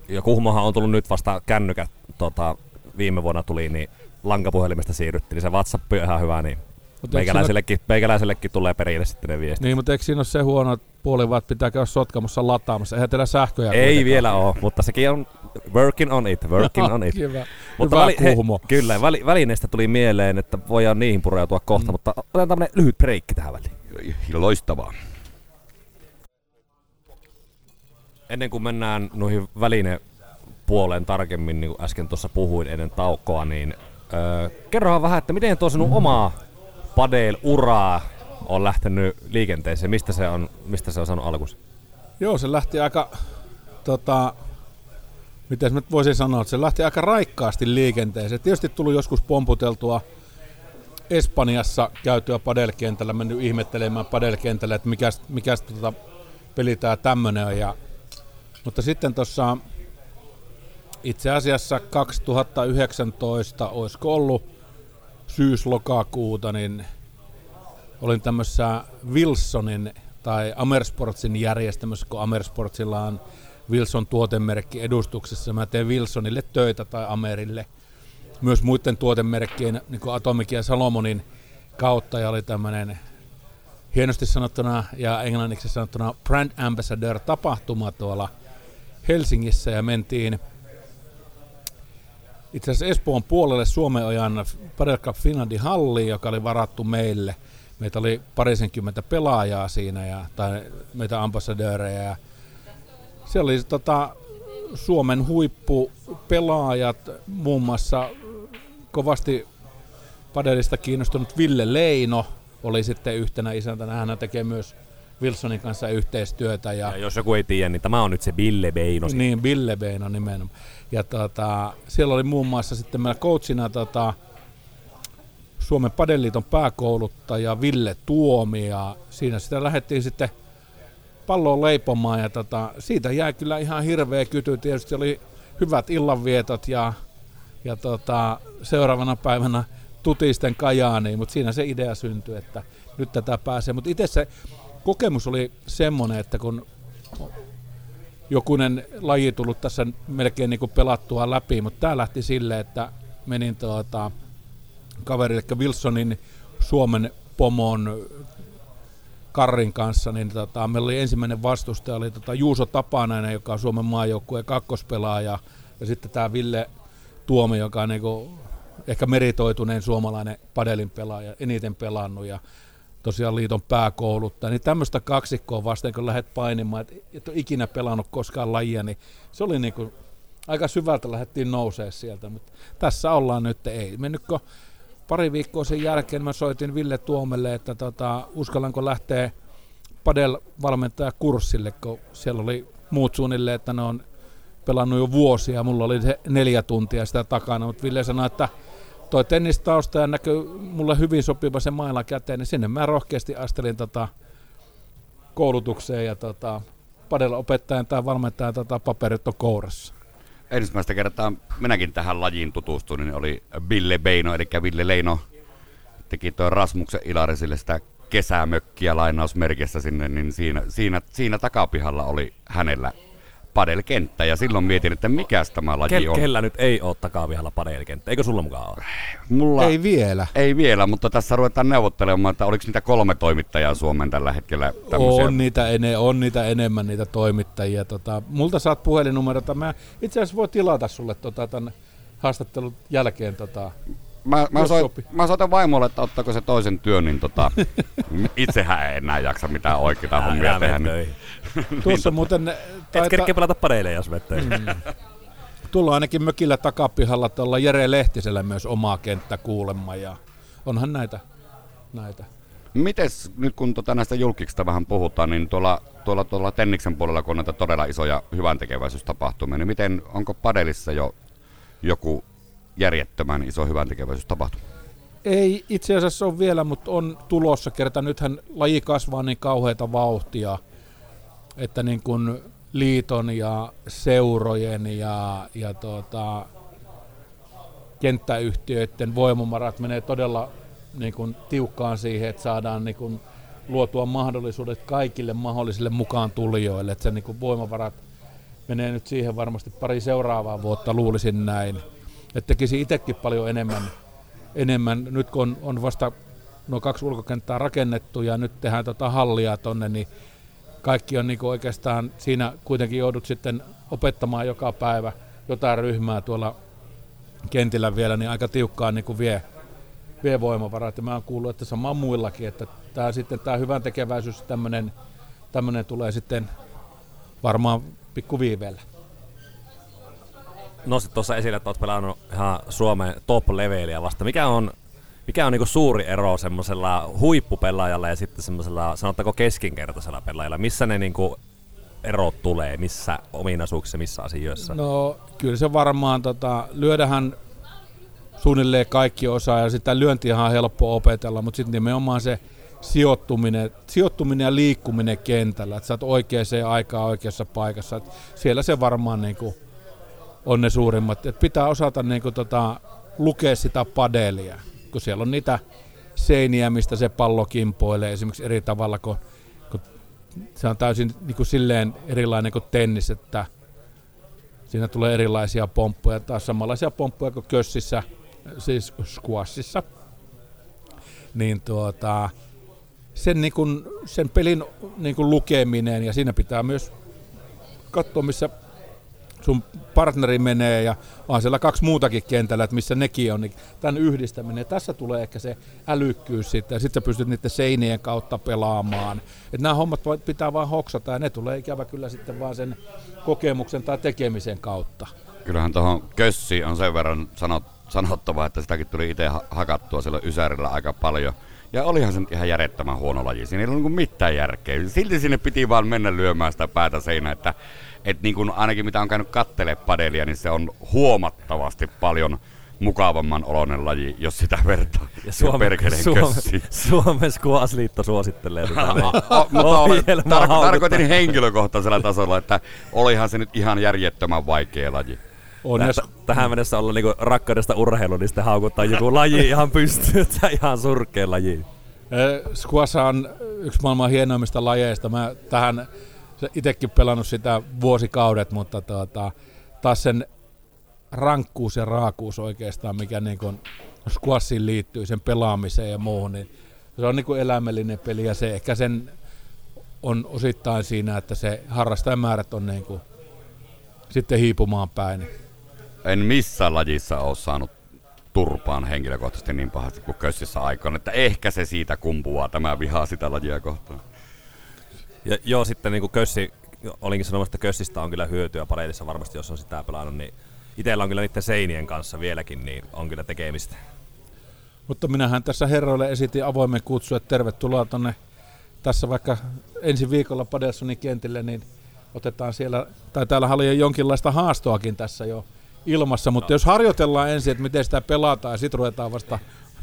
Ja Kuhmohan on tullut nyt vasta kännykät, tota, viime vuonna tuli, niin lankapuhelimesta siirryttiin, niin se WhatsApp on ihan hyvä, niin Eikö siinä- meikäläisellekin, meikäläisellekin tulee perille sitten ne viestit. Niin, mutta eikö siinä ole se huono puoli, vaan että pitää käydä sotkamossa lataamassa? Eihän teillä sähköjä Ei kuitenkaan. vielä ole, mutta sekin on working on it, working on it. Hyvä. Mutta Hyvä väli, he, kuhmo. kyllä, väli, välineestä tuli mieleen, että voidaan niihin pureutua kohta, Mm. mutta otetaan tämmönen lyhyt breikki tähän väliin. Loistavaa. Ennen kuin mennään noihin välinepuoleen tarkemmin, niin kuin äsken tuossa puhuin ennen taukoa, niin öö, kerrohan vähän, että miten tuo sinun omaa padel-uraa on lähtenyt liikenteeseen, mistä se on, mistä se on saanut alkunsa? Joo, se lähti aika, tota, miten mä voisin sanoa, että se lähti aika raikkaasti liikenteeseen. Tietysti tuli joskus pomputeltua Espanjassa käytyä padelkentällä, mennyt ihmettelemään padelkentällä, että mikä, mikä tota peli tää tämmönen on. Ja, mutta sitten tuossa itse asiassa 2019, olisiko ollut syys-lokakuuta, niin olin tämmössä Wilsonin tai Amersportsin järjestämässä, kun Amersportsilla on Wilson tuotemerkki edustuksessa. Mä teen Wilsonille töitä tai Amerille. Myös muiden tuotemerkkien, niin kuin Atomic ja Salomonin kautta, ja oli tämmöinen hienosti sanottuna ja englanniksi sanottuna Brand Ambassador tapahtuma tuolla Helsingissä ja mentiin itse asiassa Espoon puolelle Suomenojan Padel Cup Finlandin halliin, joka oli varattu meille. Meitä oli parisenkymmentä pelaajaa siinä ja, tai meitä ambassadöörejä. Ja siellä oli tota, Suomen huippupelaajat, muun muassa kovasti padelista kiinnostunut Ville Leino oli sitten yhtenä isäntänä. Hän tekee myös Wilsonin kanssa yhteistyötä. Ja, Ja jos joku ei tiedä, niin tämä on nyt se Bille Beino. Niin. niin, Ville Beino nimenomaan. Ja tota, siellä oli muun muassa sitten meillä coachina tota, Suomen Padeliiton pääkouluttaja Ville Tuomi ja siinä sitä lähdettiin sitten palloon leipomaan ja tota, siitä jäi kyllä ihan hirveä kyty. Tietysti oli hyvät illanvietot ja, ja tota, seuraavana päivänä tutisten Kajaaniin, mutta siinä se idea syntyi, että nyt tätä pääsee. Mutta itse se kokemus oli semmoinen, että kun jokunen laji tullut tässä melkein niin kuin pelattua läpi, mutta tämä lähti silleen, että menin tuota, kaverille, eli Wilsonin Suomen pomon Karrin kanssa, niin tota, meillä oli ensimmäinen vastustaja, oli tota Juuso Tapanainen, joka on Suomen maajoukkueen kakkospelaaja, ja sitten tämä Ville Tuomi, joka on niinku ehkä meritoituneen suomalainen padelin pelaaja, eniten pelannut, ja tosiaan liiton pääkouluttaja, niin tämmöistä kaksikkoa vasten, kun lähdet painimaan, että et ole ikinä pelannut koskaan lajia, niin se oli niinku, aika syvältä lähdettiin nousee sieltä, mutta tässä ollaan nyt, ei mennytkö pari viikkoa sen jälkeen mä soitin Ville Tuomelle, että tota, uskallanko lähteä padel-valmentaja kurssille, kun siellä oli muut suunnilleen, että ne on pelannut jo vuosia, mulla oli se neljä tuntia sitä takana, mutta Ville sanoi, että toi tennistausta ja näkyy mulle hyvin sopiva se mailla käteen, niin sinne mä rohkeasti astelin tota koulutukseen ja tota, padel-opettajan tai valmentajan tota, paperit on kourassa. Ensimmäistä kertaa minäkin tähän lajiin tutustuin, niin oli Ville Beino, eli Ville Leino teki tuo Rasmuksen Ilarisille sitä kesämökkiä lainausmerkissä sinne, niin siinä, siinä, siinä takapihalla oli hänellä padelkenttä, ja silloin mietin, että mikä tämä laji Kel, on. kellä nyt ei ole takavihalla padelkenttä? Eikö sulla mukaan ole? Mulla Ei vielä. ei vielä, mutta tässä ruvetaan neuvottelemaan, että oliko niitä kolme toimittajaa Suomen tällä hetkellä tämmöisiä. On niitä, ene, on niitä enemmän niitä toimittajia. Tota, multa saat puhelinnumerota. Mä itse asiassa voi tilata sulle tota, tämän haastattelun jälkeen. Tota, mä, mä, soit, mä soitan vaimolle, että ottaako se toisen työn, niin tota, itsehän ei enää jaksa mitään oikeita hommia tehdä. Niin. Tuossa muuten Et taitaa, kerkeä pelata padeille, jos menet töihin. tulla ainakin mökillä takapihalla tuolla Jere Lehtisellä myös oma kenttä kuulemma ja onhan näitä, näitä. Mites nyt kun tota näistä julkiksista vähän puhutaan, niin tuolla, tuolla, tuolla Tenniksen puolella, kun on näitä todella isoja hyvän tekeväisyystapahtumia, niin miten, onko Padelissa jo joku järjettömän iso hyvän tekeväisyystapahtuma? Ei itse asiassa ole vielä, mutta on tulossa kerta. Nythän laji kasvaa niin kauheita vauhtia, että niin kuin liiton ja seurojen ja, ja tuota, kenttäyhtiöiden voimavarat menee todella niin kuin tiukkaan siihen, että saadaan niin kuin luotua mahdollisuudet kaikille mahdollisille mukaan tulijoille. Että se niin kuin voimavarat menee nyt siihen varmasti pari seuraavaa vuotta, luulisin näin. Että tekisi itsekin paljon enemmän, enemmän. nyt kun on, on vasta nuo kaksi ulkokenttää rakennettu ja nyt tehdään tota hallia tonne, niin kaikki on niin oikeastaan, siinä kuitenkin joudut sitten opettamaan joka päivä jotain ryhmää tuolla kentillä vielä, niin aika tiukkaan niin kuin vie, vie voimavarat. Ja mä oon kuullut, että sama on muillakin, että tämä sitten tämä hyvän tekeväisyys, tämmöinen, tämmöinen tulee sitten varmaan pikkuviiveellä. Nostit tuossa esille, että olet pelannut ihan Suomen top-leveliä vasta. Mikä on, mikä on niinku suuri ero semmoisella huippupelaajalla ja sitten semmoisella, sanottako keskinkertaisella pelaajalla? Missä ne niinku erot tulee, missä ominaisuuksissa, missä asioissa? No kyllä se varmaan, tota, lyödähän suunnilleen kaikki osaa ja sitä lyöntiä on helppo opetella, mutta sitten nimenomaan se sijoittuminen, sijoittuminen ja liikkuminen kentällä, että sä oot oikeaan aikaan oikeassa paikassa. Et siellä se varmaan niinku on ne suurimmat. Et pitää osata niinku tota, lukea sitä padelia, kun siellä on niitä seiniä, mistä se pallo kimpoilee esimerkiksi eri tavalla, kun, kun se on täysin niinku silleen erilainen kuin tennis, että siinä tulee erilaisia pomppuja, taas samanlaisia pomppuja kuin kössissä, siis squashissa. Niin tuota, sen, niin kun, sen pelin niin kun lukeminen ja siinä pitää myös katsoa, missä sun partneri menee ja on siellä kaksi muutakin kentällä, että missä nekin on, niin tämän yhdistäminen. Tässä tulee ehkä se älykkyys sitten ja sitten sä pystyt niiden seinien kautta pelaamaan. Että nämä hommat pitää vaan hoksata ja ne tulee ikävä kyllä sitten vaan sen kokemuksen tai tekemisen kautta. Kyllähän tuohon kössiin on sen verran sanot, sanottava, että sitäkin tuli itse ha- hakattua silloin Ysärillä aika paljon. Ja olihan se nyt ihan järjettömän huono laji. Siinä ei ollut niinku mitään järkeä. Silti sinne piti vaan mennä lyömään sitä päätä seinään, että et niin kuin ainakin mitä on käynyt kattele padelia, niin se on huomattavasti paljon mukavamman oloinen laji, jos sitä vertaa. Ja Suomen, kössiin. Suomen Squash-liitto suosittelee ohjelmaa tar- tarkoitin henkilökohtaisella tasolla, että olihan se nyt ihan järjettömän vaikea laji. On Täh- tähän mennessä olla niinku rakkaudesta urheilu, niin sitten haukuttaa joku laji ihan pystyy, että ihan surkea laji. Eh, Squash on yksi maailman hienoimmista lajeista. Mä tähän itsekin pelannut sitä vuosikaudet, mutta tuota, taas sen rankkuus ja raakuus oikeastaan, mikä niin kuin squashiin liittyy, sen pelaamiseen ja muuhun, niin se on niin kuin eläimellinen peli ja se ehkä sen on osittain siinä, että se harrastajamäärät on niin kuin sitten hiipumaan päin. En missään lajissa ole saanut turpaan henkilökohtaisesti niin pahasti kuin kössissä aikaan, että ehkä se siitä kumpuaa tämä vihaa sitä lajia kohtaan. Ja joo, sitten niinku kössi, olinkin sanomassa, että kössistä on kyllä hyötyä pareissa varmasti, jos on sitä pelannut, niin itellä on kyllä niiden seinien kanssa vieläkin, niin on kyllä tekemistä. Mutta minähän tässä herroille esitin avoimen kutsu, että tervetuloa tonne tässä vaikka ensi viikolla Padelsonin kentille, niin otetaan siellä, tai täällä oli jo jonkinlaista haastoakin tässä jo ilmassa, mutta jos harjoitellaan ensin, että miten sitä pelataan ja sitten ruvetaan vasta